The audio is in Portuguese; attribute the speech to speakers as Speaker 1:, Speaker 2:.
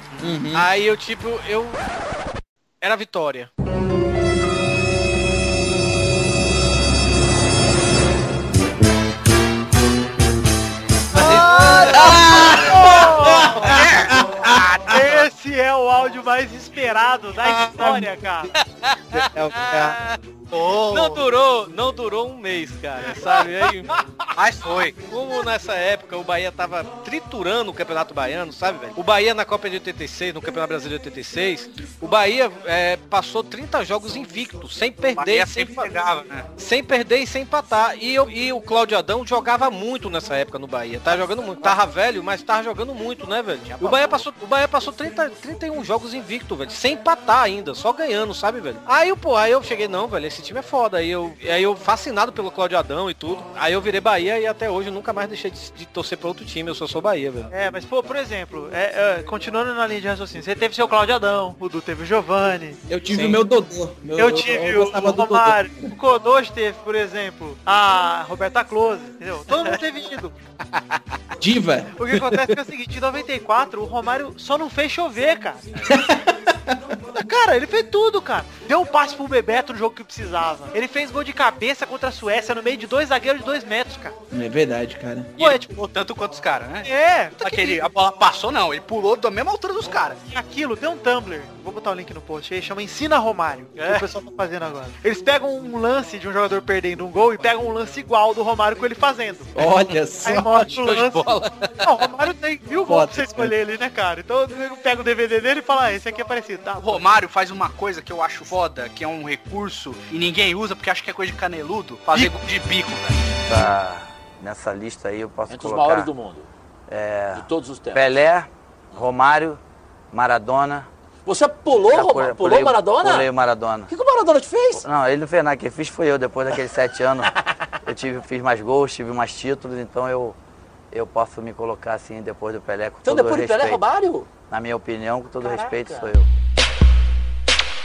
Speaker 1: uhum.
Speaker 2: Aí eu, tipo, eu... Era a vitória.
Speaker 3: Esse é o áudio mais esperado
Speaker 2: Ah,
Speaker 3: da história, cara.
Speaker 2: Não durou, não durou um mês, cara, sabe? Aí,
Speaker 4: Mas foi.
Speaker 2: como nessa época o Bahia tava triturando o Campeonato Baiano, sabe, velho? O Bahia na Copa de 86, no Campeonato Brasileiro de 86, o Bahia é, passou 30 jogos invicto, sem perder,
Speaker 4: Bahia
Speaker 2: e sem,
Speaker 4: sempre
Speaker 2: fa-
Speaker 4: pegava, né?
Speaker 2: sem perder e sem empatar. E, eu- e o Cláudio Adão jogava muito nessa época no Bahia. Tava jogando muito. Tava velho, mas tava jogando muito, né, velho? O Bahia passou, o Bahia passou 30, 31 jogos invicto, velho. Sem empatar ainda, só ganhando, sabe, velho? Aí, pô, aí eu cheguei, não, velho, esse time é foda. Aí eu, aí eu fascinado pelo Cláudio Adão e tudo. Aí eu virei Bahia e até hoje eu nunca mais deixei de, de torcer pra outro time. Eu só sou Bahia, velho.
Speaker 3: É, mas pô, por exemplo, é, é, continuando na linha de raciocínio, você teve seu Claudio Adão, o Du teve o Giovanni,
Speaker 1: Eu tive
Speaker 2: Sim.
Speaker 1: o meu Dodô. Meu-
Speaker 3: eu, tive o,
Speaker 1: gostava
Speaker 3: o
Speaker 1: do Dodô.
Speaker 3: Romário, o Kodosh teve, por exemplo, a Roberta Close, entendeu? Todo mundo teve ídolo.
Speaker 1: Diva.
Speaker 3: O que acontece é, que é o seguinte, em 94, o Romário só não fez chover, cara. Cara, ele fez tudo, cara. Deu um passe pro Bebeto no jogo que precisava. Ele fez gol de cabeça contra a Suécia no meio de dois zagueiros de dois metros, cara.
Speaker 1: É verdade, cara.
Speaker 3: Pô, é tipo,
Speaker 4: Pulou tanto quanto os caras, né?
Speaker 3: é,
Speaker 4: Aquele, a bola passou, não. Ele pulou da mesma altura dos caras.
Speaker 3: E Aquilo, tem um Tumblr, vou botar o link no post aí, chama Ensina Romário, que o pessoal tá fazendo agora. Eles pegam um lance de um jogador perdendo um gol e pegam um lance igual do Romário com ele fazendo.
Speaker 1: Olha
Speaker 3: Aí
Speaker 1: só.
Speaker 3: mostra o lance.
Speaker 2: bola.
Speaker 3: Não, o Romário tem mil gols pra
Speaker 1: Foda,
Speaker 3: você escolher ali, né, cara? Então eu pego o DVD dele e falo, ah, esse aqui é parecido, tá?
Speaker 4: O Romário faz uma coisa que eu acho foda, que é um recurso e ninguém usa porque acha que é coisa de caneludo. Fazer gol de bico, velho.
Speaker 5: Tá, nessa lista aí eu posso
Speaker 6: Entre os
Speaker 5: colocar
Speaker 6: maiores do mundo. de todos os tempos.
Speaker 5: Pelé, Romário, Maradona,
Speaker 6: Você pulou,
Speaker 5: Já
Speaker 6: Roma-
Speaker 5: pulei-
Speaker 6: pulou
Speaker 5: pulei-
Speaker 6: Maradona?
Speaker 5: Pulei o Maradona.
Speaker 6: O que, que o Maradona te fez?
Speaker 5: Não, ele não fez nada, quem fiz foi eu. Depois daqueles sete anos, eu tive, fiz mais gols, tive mais títulos, então eu, eu posso me colocar assim depois do Pelé com
Speaker 6: Então
Speaker 5: todo
Speaker 6: depois
Speaker 5: o
Speaker 6: do Pelé
Speaker 5: respeito.
Speaker 6: roubaram?
Speaker 5: Na minha opinião, com todo
Speaker 6: Caraca.
Speaker 5: respeito, sou eu.